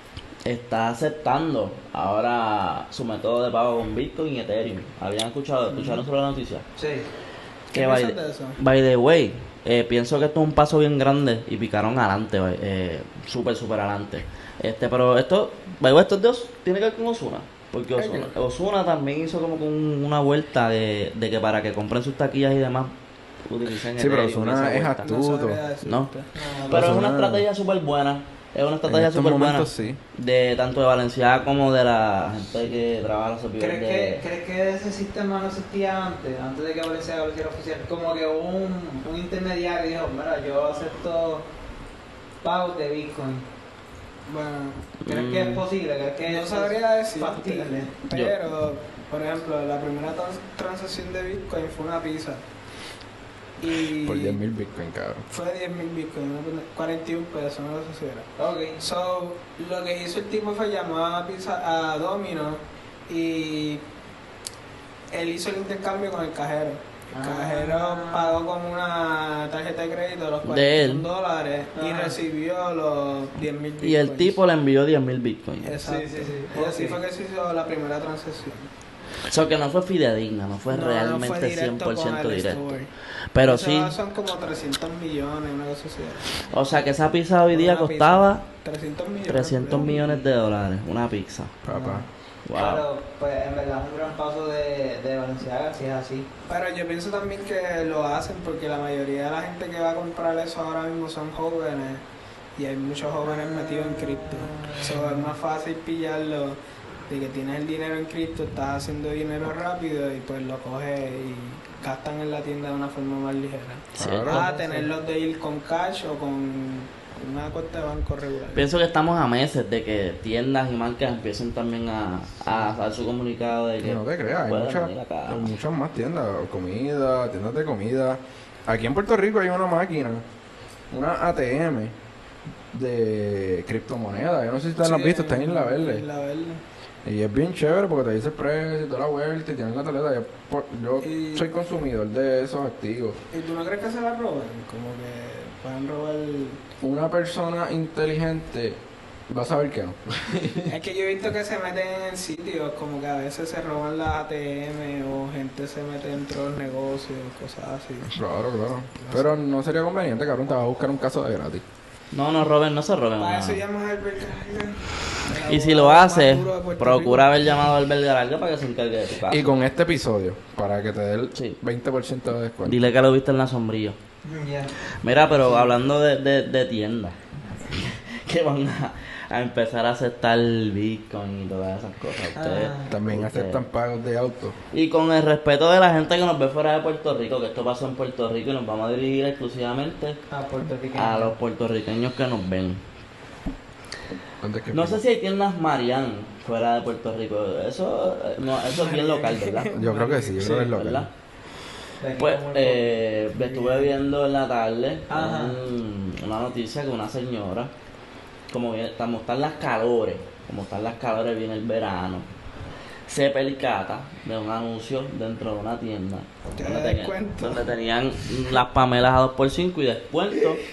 está aceptando ahora su método de pago con Bitcoin y Ethereum. Habían escuchado, escucharon sobre la noticia. Sí. ¿Qué Que by, piensas de eso? by the way, eh, pienso que esto es un paso bien grande y picaron adelante, by- eh, súper, súper adelante. Este, pero esto, by the way, estos dos tiene que ver con Osuna. Porque Osuna, también hizo como que un- una vuelta de, de que para que compren sus taquillas y demás utilicen Sí, pero Ethereum y Ozuna esa es vuelta. astuto. No sabría decirte. No. No, Pero es una Ozuna- estrategia súper buena. Es una estrategia estos súper buena. momentos, sí. De tanto de Valenciaga como de la gente que trabaja en los servidores ¿Crees de- que, ¿Crees que ese sistema no existía antes? Antes de que Valenciaga lo hiciera oficial. Como que hubo un, un intermediario dijo, mira, yo acepto pagos de Bitcoin. Bueno, ¿Crees que Mm. es posible? ¿Crees que no eso sabría es decir. factible? Pero, por ejemplo, la primera trans- transacción de Bitcoin fue una pizza. Y Por 10 mil Bitcoin, cabrón. fue 10 mil Bitcoin, una pende- 41 pesos, no lo sé si era. Ok. So, lo que hizo el tipo fue llamar a, Pizza, a Domino y él hizo el intercambio con el cajero. El Ah. cajero pagó con una tarjeta de crédito los De él. 41 dólares y Ajá. recibió los 10 mil Y el tipo le envió 10.000 bitcoins. Exacto. Sí, sí, sí. Y así Ok. fue que se hizo la primera transacción. O sea, que no fue fidedigna, no fue No, no realmente fue directo con 100% el directo. store. Pero O sí, sea, Son como 300 millones, una cosa así. o sea, que esa pizza hoy día Una costaba pizza. 300 millones. 300 creo. millones de dólares, una pizza. Papá. Ah, Wow. Pero, pues, en verdad es un gran paso de, de Valenciaga, si es así. Pero yo pienso también que lo hacen porque la mayoría de la gente que va a comprar eso ahora mismo son jóvenes y hay muchos jóvenes metidos en cripto. So, es más fácil pillarlo de que tienes el dinero en cripto, estás haciendo dinero rápido y pues lo coges y gastan en la tienda de una forma más ligera. Sí. Vas a tenerlos de ir con cash o con una cuenta de banco regular. Pienso que estamos a meses de que tiendas y marcas empiecen también a, a hacer su comunicado de que No te creas, hay, pueden muchas- venir acá. hay muchas más tiendas, comida, tiendas de comida. Aquí en Puerto Rico hay una máquina, una ATM, de criptomonedas. Yo no sé si ustedes lo han Sí, visto, está en la en verde. La Verde. Y es bien chévere porque te dice el precio y toda la vuelta y tienen la tarjeta. Yo, por- yo Y- soy consumidor de esos activos. ¿Y tú no crees que se la roben? Como que pueden robar... Una persona inteligente va a saber que no. es que yo he visto que se meten en sitios, como que a veces se roban las ATM o gente se mete dentro de los negocios, cosas así. Claro, claro. Pero no sería conveniente, cabrón, te vas a buscar un caso de gratis. No, no roben, no se roben. Para una- eso llamas al Belgrano. Ah. Y si lo haces, procura haber llamado al belga larga para que se encargue de tu casa. Y con este episodio, para que te dé el Sí. 20% de descuento. Dile que lo viste en la sombrilla. Ya. Mira, pero hablando de, de, de tiendas, que van a, a empezar a aceptar el Bitcoin y todas esas cosas. Ustedes, Ah. También ustedes. aceptan pagos de auto. Y con el respeto de la gente que nos ve fuera de Puerto Rico, que esto pasa en Puerto Rico y nos vamos a dirigir exclusivamente A puertorriqueño. a los puertorriqueños que nos ven. ¿Dónde es que No sé si hay tiendas Marian fuera de Puerto Rico. Eso, eh, no, eso es bien local, ¿verdad? Yo creo que sí, yo creo que es local. ¿Verdad? Venimos Pues muy eh, estuve viendo en la tarde Ajá. un- una noticia que una señora, como, bien- como están las calores, como están las calores, viene el verano, se percata de un anuncio dentro de una tienda. Te donde da tenía- descuento. donde tenían las pamelas a 2x5 y descuento